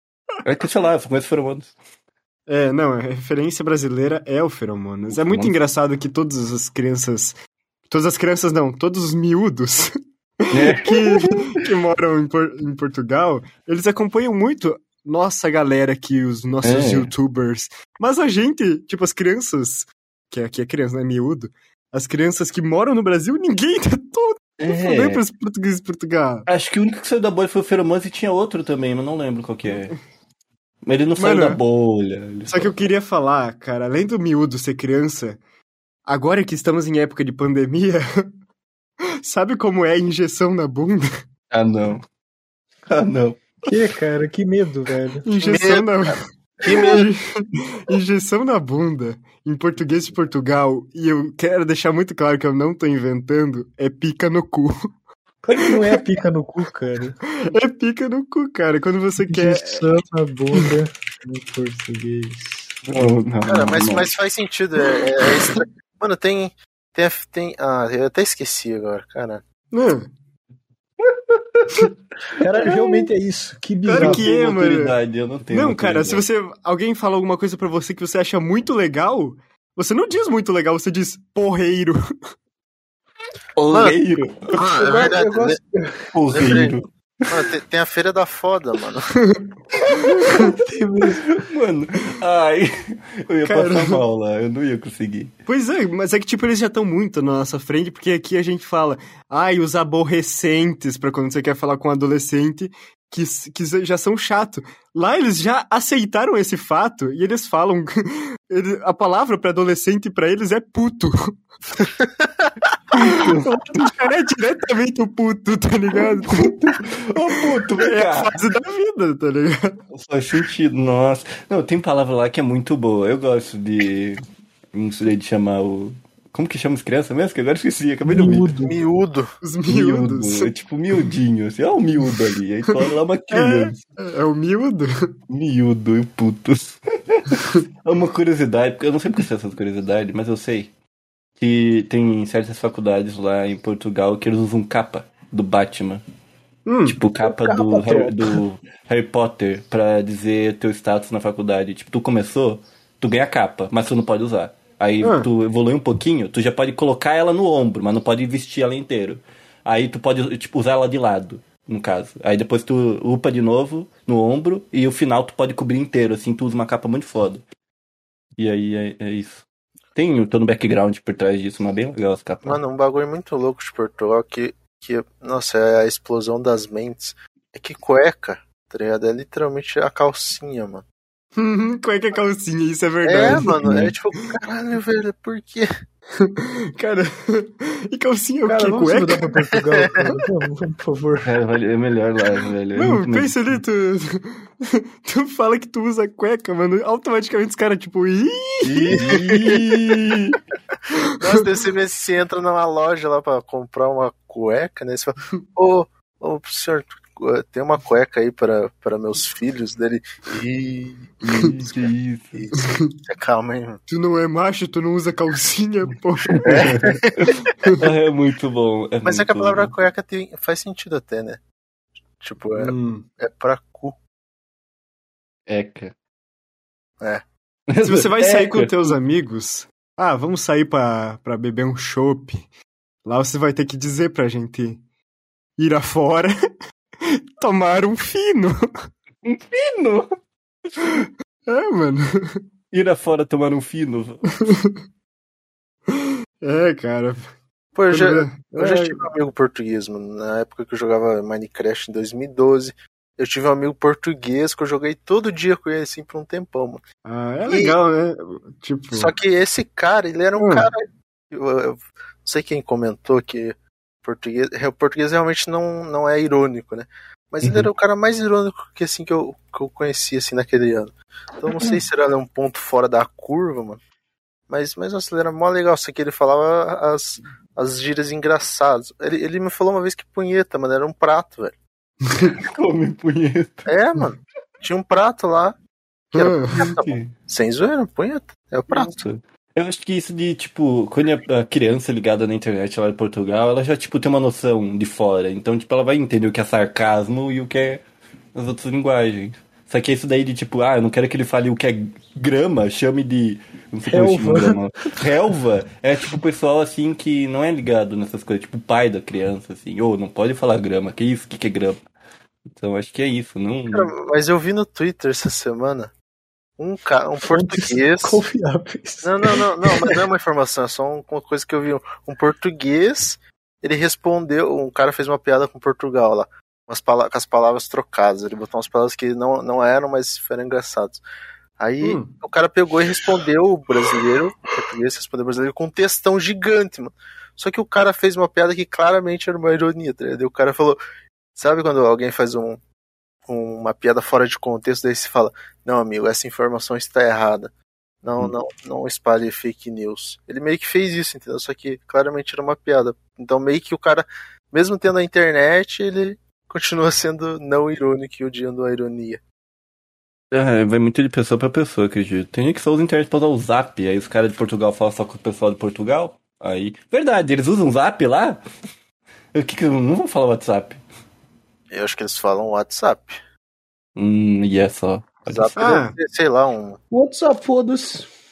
É que, sei lá, eu só conheço Feromonas. é, não, a referência brasileira é o Feromonas. É muito Feromonas. engraçado que todas as crianças. Todas as crianças não, todos os miúdos É. que, que moram em, Por- em Portugal, eles acompanham muito nossa galera aqui, os nossos É. youtubers. Mas a gente, tipo, as crianças, que aqui é criança, né? Miúdo. As crianças que moram no Brasil, ninguém tá todo É. fudendo pros portugueses de Portugal. Acho que o único que saiu da bolha foi o Feromônio e tinha outro também, mas não lembro qual que é. Mas ele não saiu Mano, da bolha. ele Só que eu queria falar, cara, além do miúdo ser criança, agora que estamos em época de pandemia, sabe como é injeção na bunda? Ah, não. Ah, não. Que, cara, que medo, velho. Injeção na Que medo. Injeção na bunda, em português de Portugal, e eu quero deixar muito claro que eu não tô inventando, é pica no cu. Não é pica no cu, cara. É pica no cu, cara, quando você quer. Injeção na bunda em português. Não, não, Cara, mas, não. mas faz sentido. É, é extra... Mano, tem, tem, a- tem. Ah, eu até esqueci agora, cara. Não, Cara, realmente é isso. Que Eu Claro não bizarro. que tenho é, mano. maturidade, eu não tenho não cara, maturidade. se você. Alguém fala alguma coisa pra você que você acha muito legal, você não diz muito legal, você diz porreiro. Oleiro. Mano, é Eu gosto- verdade. eu gosto- Oleiro. né? Mano, tem, tem a feira da foda, mano. Mano, ai. Eu ia Cara. passar mal lá, eu não ia conseguir. Pois é, mas é que, tipo, eles já estão muito na nossa frente, porque aqui a gente fala, ai, os aborrecentes, pra quando você quer falar com um adolescente, que, s- que s- já são chato. Lá eles já aceitaram esse fato e eles falam. ele- a palavra pra adolescente pra eles é puto. Puto. já é diretamente o puto, tá ligado? Ô, puto, vem É a cá. fase da vida, tá ligado? Faz sentido, nossa. Não, tem palavra lá que é muito boa. Eu gosto de. Não sei de chamar o. Como que chama as crianças mesmo? Que agora eu esqueci, acabei de ouvir. Miúdo. Miúdo. Os Miúdo. miúdos. É tipo miudinho, assim. Olha o miúdo ali. Aí fala lá uma criança. É o miúdo? Miúdo e puto. é uma curiosidade, porque eu não sei porque tem essas curiosidades, mas eu sei que tem certas faculdades lá em Portugal que eles usam capa do Batman. Hum, Tipo, capa, Capa, do, Harry, do Harry Potter pra dizer teu status na faculdade. Tipo, tu começou, tu ganha a capa, mas tu não pode usar. Aí Ah. tu evolui um pouquinho, tu já pode colocar ela no ombro, mas não pode vestir ela inteiro. Aí tu pode, tipo, usar ela de lado, no caso. Aí depois tu upa de novo no ombro e o final tu pode cobrir inteiro, assim, tu usa uma capa muito foda. E aí é, é isso. Tem todo um background por trás disso, mas é bem legal as capas. Mano, um bagulho muito louco de Portugal que. que nossa, é a explosão das mentes. É que cueca, tá ligado? É literalmente a calcinha, mano. Como é que é calcinha? Isso é verdade. É, mano. né? É tipo, caralho, velho, por quê? Cara, e calcinha é o Cara, quê? vamos se Cueca? mudar pra Portugal, cara. Vamos, por favor. Cara, vale- é melhor lá, velho. É Não, muito melhor. pensa ali, tu... tu fala que tu usa cueca, mano, automaticamente os caras, tipo, ih, Ih! Nossa, deve ser mesmo se você entra numa loja lá pra comprar uma cueca, né? Você fala, ô, ô, senhor, eh, tem uma cueca aí pra, pra meus filhos dele. Ih, que isso. ih, calma aí, mano. tu não é macho, tu não usa calcinha, pô. É muito bom. é Mas é muito que a palavra bom. cueca tem- faz sentido até, né? Tipo, Hum. é, Hum. é pra cu. Eca. É. Se você vai sair com Eca. teus amigos, ah, vamos sair pra, pra beber um chopp, lá você vai ter que dizer pra gente ir afora, tomar um fino. Fino. É, mano. Ir afora tomar um fino. É, cara. Pô, eu já, eu já É, tive um amigo português, mano. Na época que eu jogava Minecraft em 2012, eu tive um amigo português que eu joguei todo dia com ele, assim, por um tempão, mano. ah, é E- legal, né? Tipo... Só que esse cara, ele era um Hum. cara. eu- eu não sei quem comentou que português, é, o português realmente não, não é irônico, né? Mas ele Uhum. era o cara mais irônico que, assim, que, eu, que eu conheci assim, naquele ano. Então não Uhum. sei se ele era um ponto fora da curva, mano. Mas, mas nossa, ele era mó legal, só que ele falava as, as gírias engraçadas. Ele, ele me falou uma vez que punheta, mano, era um prato, velho. Come um punheta. É, mano. Tinha um prato lá, que era Ah. punheta, mano. Sem zoeira, punheta. É o prato. Nossa. Eu acho que isso de, tipo, quando a a criança ligada na internet lá de Portugal, ela já, tipo, tem uma noção de fora. Então, tipo, ela vai entender o que é sarcasmo e o que é as outras linguagens. Só que é isso daí de, tipo, ah, eu não quero que ele fale o que é grama, chame de... Não sei como chama Relva. grama. Relva é, tipo, o pessoal, assim, que não é ligado nessas coisas. Tipo, o pai da criança, assim. Ô, não pode falar grama. Que isso? Que que é grama? Então acho que é isso, não. Cara, mas eu vi no Twitter essa semana um, ca... um português. Confiáveis. Não, não, não, não, mas não é uma informação, é só um- uma coisa que eu vi. Um, um português, ele respondeu, um cara fez uma piada com Portugal lá, umas pala com as palavras trocadas. Ele botou umas palavras que não, não eram, mas foram engraçadas. Aí Hum. o cara pegou e respondeu o brasileiro, o português respondeu o brasileiro com um textão gigante, mano. Só que o cara fez uma piada que claramente era uma ironia, tá ligado? E O cara falou, sabe quando alguém faz um, uma piada fora de contexto, daí se fala, não, amigo, essa informação está errada. Não, Hum. não, não espalhe fake news. Ele meio que fez isso, entendeu? Só que claramente era uma piada. Então meio que o cara, mesmo tendo a internet, ele continua sendo não irônico e odiando a ironia. É, vai muito de pessoa pra pessoa, acredito. Tem gente que só usa a internet pra usar o zap, aí os caras de Portugal falam só com o pessoal de Portugal. Aí. Verdade, eles usam o zap lá? O que que eu não vou falar WhatsApp? Eu acho que eles falam WhatsApp. Hum, e é só. WhatsApp Ah. deve ser, sei lá, um. WhatsApp, foda-se.